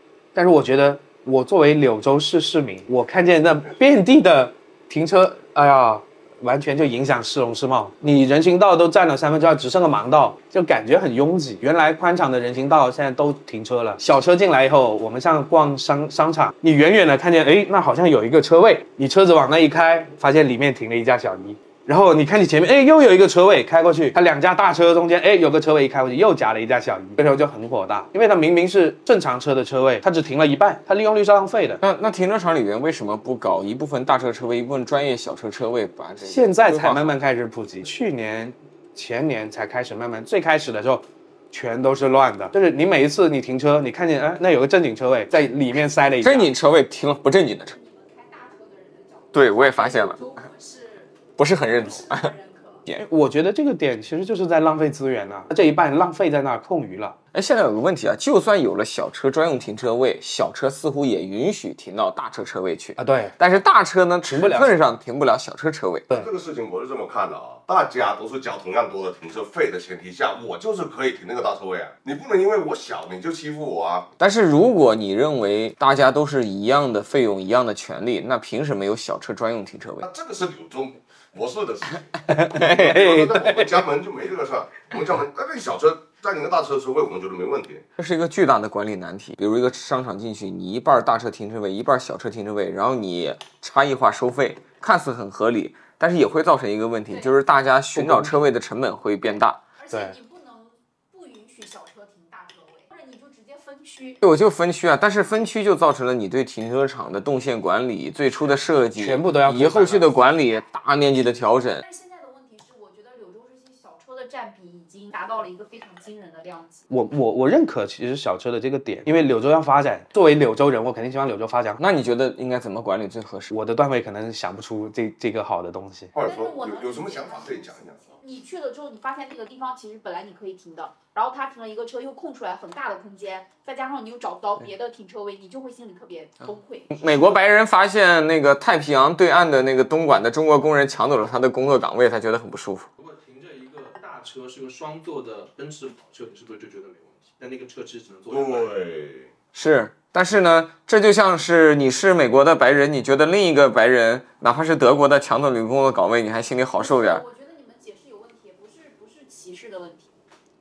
但是我觉得我作为柳州市市民，我看见那遍地的停车，哎呀，完全就影响市容市貌。你人行道都占了三分之二，只剩个盲道，就感觉很拥挤。原来宽敞的人行道现在都停车了，小车进来以后，我们像逛商商场，你远远的看见，哎，那好像有一个车位，你车子往那一开，发现里面停了一架小尼。然后你看你前面，哎，又有一个车位开过去，它两架大车中间，哎，有个车位一开过去，又夹了一架小鱼，这时候就很火大，因为它明明是正常车的车位，它只停了一半，它利用率是浪费的。那那停车场里面为什么不搞一部分大车车位，一部分专业小车车位，把这个现在规划才好慢慢开始普及，去年、前年才开始慢慢。最开始的时候，全都是乱的，就是你每一次你停车，你看见哎，那有个正经车位在里面塞了一正经车位停了不正经的车，对我也发现了，不是很认同。 哎我觉得这个点其实就是在浪费资源呐、这一半浪费在那儿空余了。哎，现在有个问题啊，就算有了小车专用停车位，小车似乎也允许停到大车车位去啊。对，但是大车呢，尺不了寸上停不了小车车位。这个事情我是这么看的啊，大家都是交同样多的停车费的前提下，我就是可以停那个大车位啊，你不能因为我小你就欺负我啊。但是如果你认为大家都是一样的费用、一样的权利，那凭什么有小车专用停车位那？这个是柳州模式的事情。我觉得我们江门就没这个事儿，我们江门那个小车占一个大车车位，我们觉得没问题。这是一个巨大的管理难题。比如一个商场进去，你一半大车停车位，一半小车停车位，然后你差异化收费，看似很合理，但是也会造成一个问题，就是大家寻找车位的成本会变大。对，分区对，我就分区啊，但是分区就造成了你对停车场的动线管理、最初的设计，全部都要以及后续的管理、大面积的调整。车的占比已经达到了一个非常惊人的量级。我我我认可其实小车的这个点，因为柳州要发展，作为柳州人，我肯定希望柳州发展。那你觉得应该怎么管理最合适？我的段位可能想不出这这个好的东西。或者说有有什么想法可以讲一讲？你去了之后，你发现那个地方其实本来你可以停的，然后他停了一个车，又空出来很大的空间，再加上你又找不到别的停车位，你就会心里特别崩溃。美国白人发现那个太平洋对岸的那个东莞的中国工人抢走了他的工作岗位，他觉得很不舒服。大车是个双座的奔驰跑车，你是不是就觉得没问题？但那个车其实只能坐两个人。对，是，但是呢，这就像是你是美国的白人，你觉得另一个白人，哪怕是德国的抢走你的工作岗位，你还心里好受点儿。是歧视的问题，